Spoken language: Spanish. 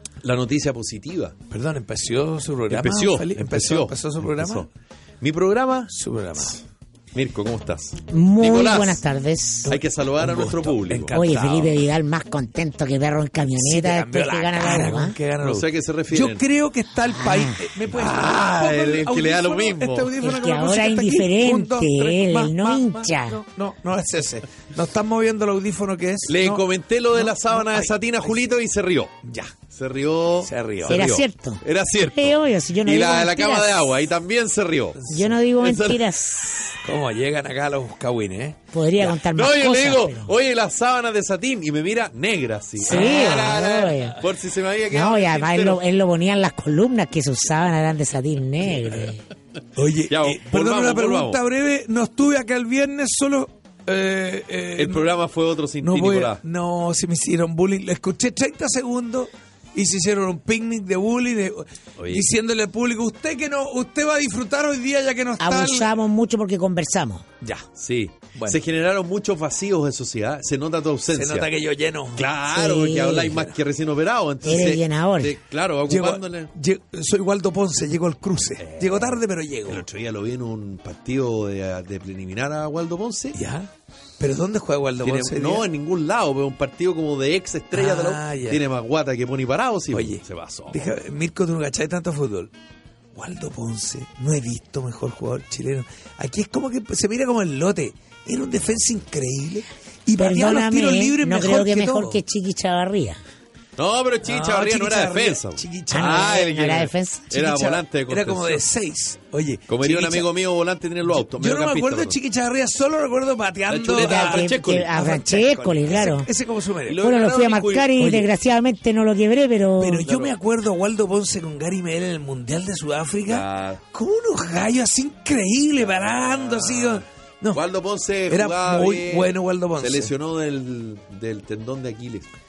La noticia positiva. Perdón, empezó su programa. Empeció, Felipe? empeció, empezó, empezó su programa. empezó. Mi programa, Su programa. Mirko, ¿cómo estás? Muy Nicolás. buenas tardes. Hay que saludar a Un nuestro gusto. público. Encantado. Oye, Felipe Vidal más contento que perro en Sí, te camioneta cambió después este que la gana cara, la weón, UMA. que gana la No sé a UMA. qué se refieren. Yo creo que está el país. eh, ¿Me puedes Ah, Pongo el que le da lo audífono, mismo. este audífono El con que la ahora música es está aquí. indiferente, él, más, no más, hincha. más. No, no, no es ese. No están moviendo el audífono que es. Le no. comenté lo de no, la no, sábana de ay, satina a ay, Julito y se rió. Ya. Se rió. Se rió. Era cierto. Era cierto. Eh, obvio, si yo no y digo la de la mentiras. cama de agua, y también se rió. Yo no digo Esa- mentiras. ¿Cómo llegan acá los buscawines, eh? Podría contar más No, yo cosas. le digo, pero- oye, las sábanas de satín, y me mira negra, así. Ah, Sí, obvio. por si se me había quedado. No, y el además él tintero. lo, él lo ponía en las columnas que se usaban, eran de satín negro. Oye, Ya, eh, volvamos, perdón, una volvamos. pregunta breve. No estuve acá el viernes, solo. eh, eh, El programa fue otro sin No, ti, voy a- Nicolás. no, si me hicieron bullying. Le escuché 30 segundos y se hicieron un picnic de bullying de- Oye. diciéndole al público, usted que no, usted va a disfrutar hoy día ya que no está. el-". Abusamos mucho porque conversamos. Ya. Sí. Bueno. Se generaron muchos vacíos de sociedad. Se nota tu Se ausencia. nota que yo lleno. Claro, Sí. porque habláis más que recién operado. Entonces, Eres llenador. te- claro, Llego- ocupándole. Eh. lle- soy Waldo Ponce, llego al cruce. Llego tarde, pero llego. El otro día lo vi en un partido de, de preliminar a Waldo Ponce. Ya. ¿Pero dónde juega Waldo Tiene- Ponce? hoy no, día? en ningún lado, pero un partido como de ex estrella de la Ah, U. ya. Tiene más guata que pone parado, sí. Oye, se pasó. Deja- Mirko, tú no cachai tanto fútbol. Waldo Ponce, no he visto mejor jugador chileno. Aquí es como que se mira como el lote. Era un defensa increíble. Y pateaba los tiros Perdóname, libres no mejor creo que que mejor todo. que Chiqui Chavarría. No, pero Chiqui No, Chavarría no, Chiqui era Chavarría, defensa. Chiqui Chavarría. Ah, él No era que- defensa. Era Chiqui Cha- volante de Era como de contención. seis. Oye. Como diría un Chiqui Cha- amigo mío, volante tiene los autos. Yo no me acuerdo de mediocampista, Chiqui Chavarría, solo recuerdo pateando La chuleta a, de Francesco. Francescoli. que- a a Francescoli, Francescoli. claro. Ese, ese como su mérito. Lo- Bueno, lo fui a ganaron y marcar y cuy- Oye. desgraciadamente no lo quebré, pero... Pero yo Claro. me acuerdo a Waldo Ponce con Gary Medel en el Mundial de Sudáfrica. Claro. Con unos gallos así increíbles, parando así. No. Ah. Waldo Ponce Era jugaba muy bien. bueno Waldo Ponce. Se lesionó del, del tendón de Aquiles.